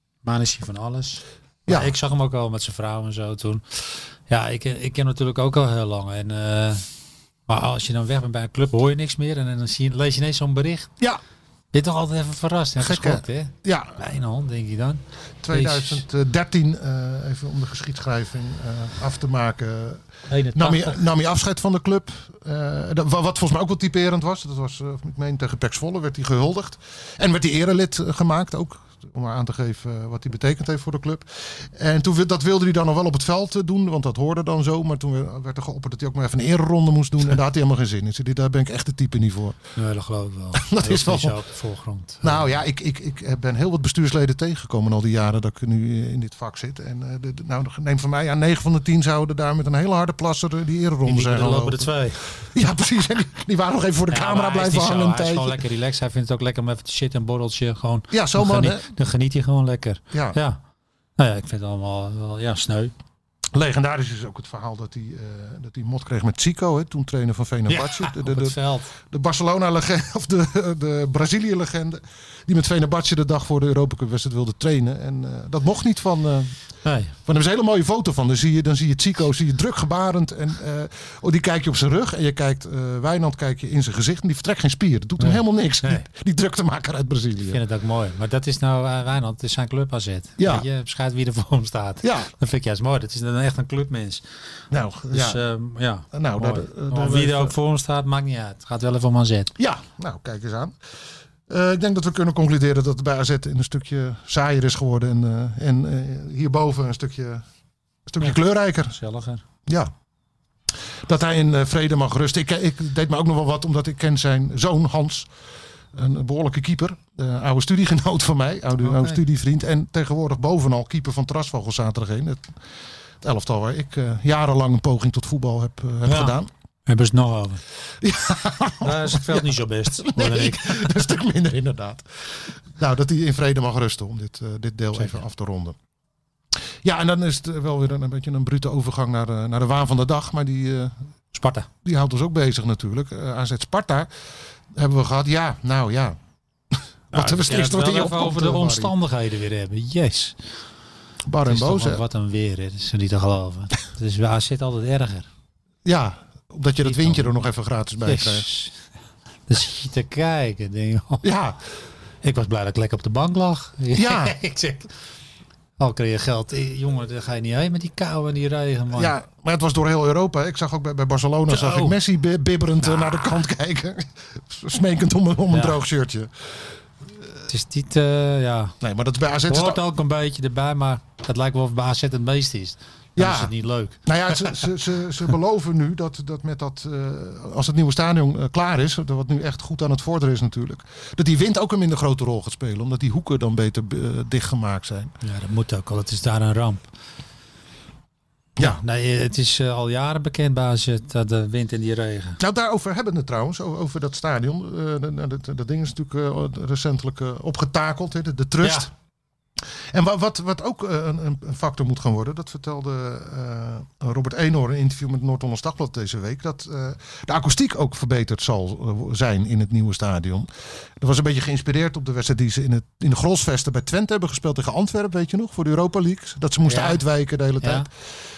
Maar is hij van alles. Ja. Ja. ik zag hem ook al met zijn vrouw en zo toen. Ja, ik, ik ken hem natuurlijk ook al heel lang. En, eh, maar als je dan weg bent bij een club, hoor je niks meer. En, dan zie je, lees je ineens zo'n bericht. Ja. Dit toch altijd even verrast en Gek, geschokt, hè? Ja, Bijna hand, denk je dan. 2013, eh, even om de geschiedschrijving eh, af te maken, 81. nam hij, nam hij afscheid van de club. Eh, dat- wa- wat volgens mij ook wel typerend was. Dat was, eh, ik meen, tegen Pax Volle werd hij gehuldigd. En werd hij erelid eh, gemaakt ook. Om maar aan te geven eh, wat hij betekend heeft voor de club. En toen, wil- dat wilde hij dan nog wel op het veld eh, doen. Want dat hoorde dan zo. Maar toen werd er geopperd dat hij ook maar even een ereronde moest doen. En daar had hij helemaal geen zin in. Dus daar ben ik echt de type niet voor. Nee, Nou, dat geloof ik wel. Dat is wel- niet zo op de voorgrond. Nou ja, ik, ik, ik ben heel wat bestuursleden tegengekomen al die jaren dat ik nu eh, in dit vak zit. En eh, de- de- nou, neem van mij aan, 9 van de 10 zouden daar met een hele harde plasser eh, die ereronde zijn er lopen gelopen. er twee. Ja, precies. En die, die waren nog even voor de Ja, maar camera hij is blijven niet zo. hangen een Hij is gewoon tijdje. lekker relaxed. Hij vindt het ook lekker om even te zitten, een borreltje. Gewoon, Ja, zo dan man, geniet- hè? Dan geniet hij gewoon lekker. Ja. Ja. Nou ja, ik vind het allemaal wel ja, sneu. Legendarisch is ook het verhaal dat hij, eh, dat hij mot kreeg met Zico, hè, toen trainer van Venabatje. de, op de, het de, veld. de Barcelona-legende, of de, de Brazilië-legende, die met Venabatje de dag voor de Europa Cup-wedstrijd wilde trainen. En eh, dat mocht niet van... eh, Nee. Maar daar is een hele mooie foto van. Dan zie je, dan zie je Chico, zie je druk gebarend. En eh, oh, die kijk je op zijn rug. En je kijkt eh Wijnand kijk je in zijn gezicht. En die vertrekt geen spier. Dat doet hem Nee. helemaal niks. Nee. Die, die druktemaker uit Brazilië. Ik vind het ook mooi. Maar dat is nou eh, Wijnand, het is zijn club AZ. Ja. Weet je beschrijft wie er voor hem staat. Ja. Dat vind ik juist mooi. Dat is dan echt een clubmens. Nou, Dus ja. ja, ja Nou, mooi. daar- daar- Maar daar- wie er ook voor hem staat, maakt niet uit. Het gaat wel even om AZ. ja, nou, kijk eens aan. Eh, ik denk dat we kunnen concluderen dat het bij AZ in een stukje saaier is geworden. En, eh, en eh, hierboven een stukje, een stukje kleurrijker. Gezelliger. Ja. Dat hij in eh, vrede mag rusten. Ik, ik deed me ook nog wel wat, omdat ik ken zijn zoon Hans. Een behoorlijke keeper. eh, oude studiegenoot van mij. Oude, Oké. oude studievriend. En tegenwoordig bovenal keeper van Trasvogel zaterdag heen. Het, het elftal waar ik eh, jarenlang een poging tot voetbal heb, eh, heb Ja. gedaan. Hebben ze het nog over. Daar is het veld niet zo best. hoor Nee, ik. een stuk minder inderdaad. Nou, dat hij in vrede mag rusten om dit, eh, dit deel even af te ronden. Ja, en dan is het wel weer een, een beetje een brute overgang naar, eh, naar de waan van de dag. Maar die, eh, Sparta. Nou, die houdt ons ook bezig natuurlijk. Eh, AZ Sparta hebben we gehad. Ja, nou ja. Wat Nou, we ja, steeds wat wel hier even opkomt, over de eh, Barry. omstandigheden weer hebben. Yes. Bar Het en is toch boos, wel hè? wat een weer. hè. Dat is niet te geloven. Dus bij AZ altijd erger. Ja, omdat je dat Niet windje dan. er nog even gratis bij krijgt. Yes. Dan zit je te kijken. Denk, je, oh, Ja, Ik was blij dat ik lekker op de bank lag. Ja. ik zeg, al kreeg je geld. Eh, Jongen, daar ga je niet heen met die kou en die regen, man. ja, maar het was door heel Europa. Ik zag ook bij, bij Barcelona Zo. Nou. zag ik Messi bi- bibberend eh, naar de kant kijken. Smekend om, een- om een Ja. droog shirtje. Het is niet, eh ja. Nee, maar dat is bij AZ... is Het hoort dat- ook een beetje erbij, maar het lijkt wel of bij AZ het meest is. Dan Ja. is het niet leuk. Nou ja, ze, ze, ze, ze beloven nu dat, dat met dat, eh, als het nieuwe stadion eh, klaar is, dat wat nu echt goed aan het vorderen is natuurlijk, dat die wind ook een minder grote rol gaat spelen, omdat die hoeken dan beter eh, dichtgemaakt zijn. Ja, dat moet ook al. Het is daar een ramp. Ja. Nee, het is eh, al jaren bekend, baas, dat de wind en die regen. Nou, daarover hebben we het trouwens, o- over dat stadion. Eh, nou, dat, dat ding is natuurlijk eh, recentelijk eh, opgetakeld, hè, de, de trust. En wa- wat, wat ook eh, een, een factor moet gaan worden, dat vertelde eh, Robert Eenhoorn in een interview met Noord-Hollands Dagblad deze week, dat eh, de akoestiek ook verbeterd zal eh, wo- zijn in het nieuwe stadion. Dat was een beetje geïnspireerd op de wedstrijd die ze in, het, in de Grolsvesten bij Twente hebben gespeeld tegen Antwerpen, weet je nog, voor de Europa League. Dat ze moesten Ja. uitwijken de hele Ja. tijd.